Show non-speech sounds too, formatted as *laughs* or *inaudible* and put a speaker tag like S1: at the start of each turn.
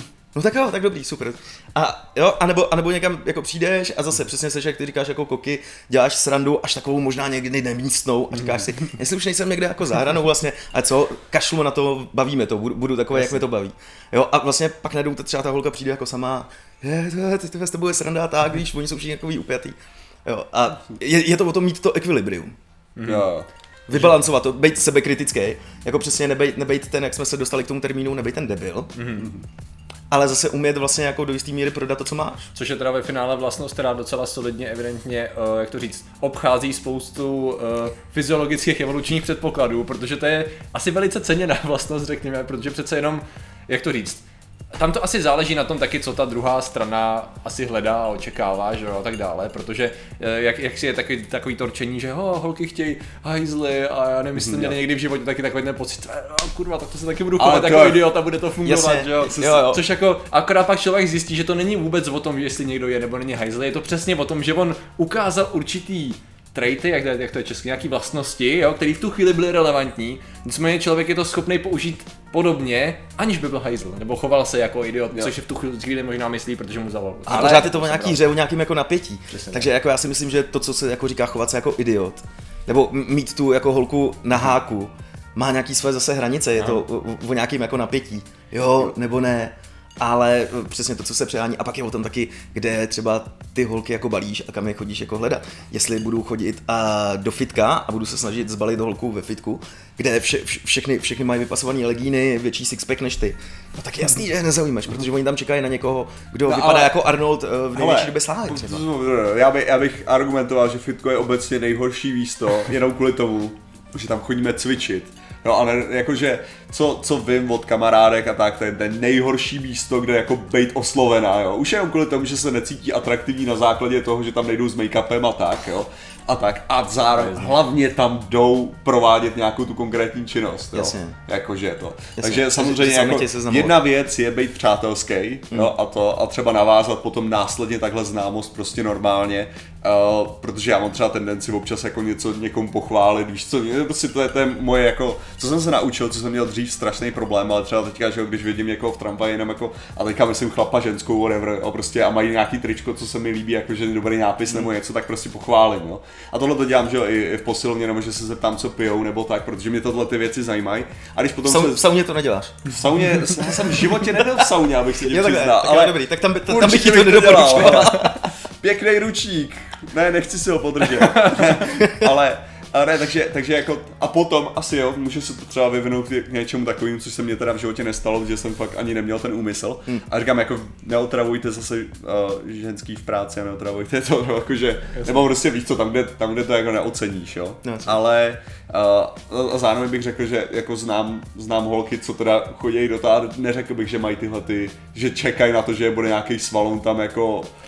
S1: No tak jo, tak dobrý, super. A jo, anebo, anebo někam jako přijdeš a zase přesně seš, jak ty říkáš jako koky, děláš srandu až takovou možná někdy nemístnou a říkáš si, jestli už nejsem někde jako záhranou vlastně, a co, kašlu na to, bavíme to, budu, budu takový, jak mi to baví. Jo, a vlastně pak najednou třeba ta holka přijde jako sama, je, to, to, to, to bude sranda a tak, víš, oni jsou všichni jako upjatý. Jo, a je, je to o tom mít to ekvilibrium.
S2: Mm. Jo.
S1: Vybalancovat to, být sebekritický, jako přesně nebejt, nebejt ten, jak jsme se dostali k tomu termínu, nebejt ten debil, mm. ale zase umět vlastně jako do jisté míry prodat to, co máš.
S3: Což je teda ve finále vlastnost, která docela solidně, evidentně, uh, jak to říct, obchází spoustu uh, fyziologických evolučních předpokladů, protože to je asi velice ceněná *laughs* vlastnost, řekněme, protože přece jenom, jak to říct, tam to asi záleží na tom taky, co ta druhá strana asi hledá a očekává, že jo, a tak dále, protože eh, jak, jak si je takový, takový torčení, že ho, holky chtějí hajzly a já nevím, jestli mm, měli někdy v životě taky takový ten pocit, no, kurva, tak to se taky budu chovat jako idiot a bude to fungovat, jasně, že jo? jo, jo. Což jako, akorát pak člověk zjistí, že to není vůbec o tom, jestli někdo je nebo není hajzl, je to přesně o tom, že on ukázal určitý traity, jak to, jak to je česky, nějaké vlastnosti, jo, které v tu chvíli byly relevantní, nicméně člověk je to schopný použít podobně, aniž by byl hajzl, nebo choval se jako idiot, jo. což je v tu chvíli možná myslí, protože mu zavolal.
S1: Ale pořád je to o nějaký hře, o nějakým jako napětí. Přesně Takže jako já si myslím, že to, co se jako říká chovat se jako idiot, nebo mít tu jako holku na háku, má nějaký své zase hranice, je to o, o nějakým jako napětí. Jo, nebo ne. Ale eh, přesně to, co se přehání. A pak je o tom taky, kde třeba ty holky jako balíš a kam je chodíš jako hledat. Jestli budu chodit a do fitka a budu se snažit zbalit holku ve fitku, kde vše, vše, všechny, všechny mají vypasované legíny, větší sixpack než ty. No tak je jasný, že je nezaujímáš, protože oni tam čekají na někoho, kdo
S2: No,
S1: vypadá
S2: ale-
S1: jako Arnold eh, v největší době třeba.
S2: Já, by, já bych argumentoval, že fitko je obecně nejhorší místo, jenom kvůli tomu, že tam chodíme cvičit. No a ne, jakože, co, co vím od kamarádek a tak, to je ten nejhorší místo, kde jako být oslovená, jo. Už jenom kvůli tomu, že se necítí atraktivní na základě toho, že tam nejdou s make-upem a tak, jo. A tak. A zároveň hlavně tam jdou provádět nějakou tu konkrétní činnost, jo.
S1: Jasně.
S2: Jakože to.
S1: Jasně.
S2: Takže samozřejmě jako jedna věc je být přátelský jo, a to a třeba navázat potom následně takhle známost prostě normálně, uh, protože já mám třeba tendenci občas jako něco někomu pochválit, víš co, prostě to je, to je moje jako, co jsem se naučil, co jsem měl dřív strašný problém, ale třeba teďka, že když vidím někoho v tramvaji, jenom jako, a teďka myslím chlapa, ženskou, whatever, a prostě a mají nějaký tričko, co se mi líbí, jako že dobrý nápis nebo něco, tak prostě pochválím, jo. A tohle to dělám, že jo, i, i v posilovně, nebo že se zeptám, co pijou, nebo tak, protože mě tohle ty věci zajímají. A když potom
S1: V, sau,
S2: se,
S1: v sauně to neděláš.
S2: v sauně, já jsem v životě nebyl v sauně, abych se
S1: Jo, takhle,
S2: přiznal,
S1: tak jo, dobrý, tak tam by- tam bych ti to nedoporučoval. *laughs*
S2: Pěkný ručík. Ne, nechci si ho podržet. *laughs* ale, ale ne, takže, takže jako, a potom asi jo, může se to třeba vyvinout k něčemu takovým, což se mě teda v životě nestalo, protože jsem fakt ani neměl ten úmysl. Hmm. A říkám, jako neotravujte zase uh, ženský v práci a neotravujte to, *laughs* no, jakože, nebo prostě víš co, tam kde, tam, kde to jako neoceníš, jo.
S1: No, jasně.
S2: ale uh, a zároveň bych řekl, že jako znám, znám holky, co teda chodí do toho, a neřekl bych, že mají tyhle ty, že čekají na to, že bude nějaký svalon tam jako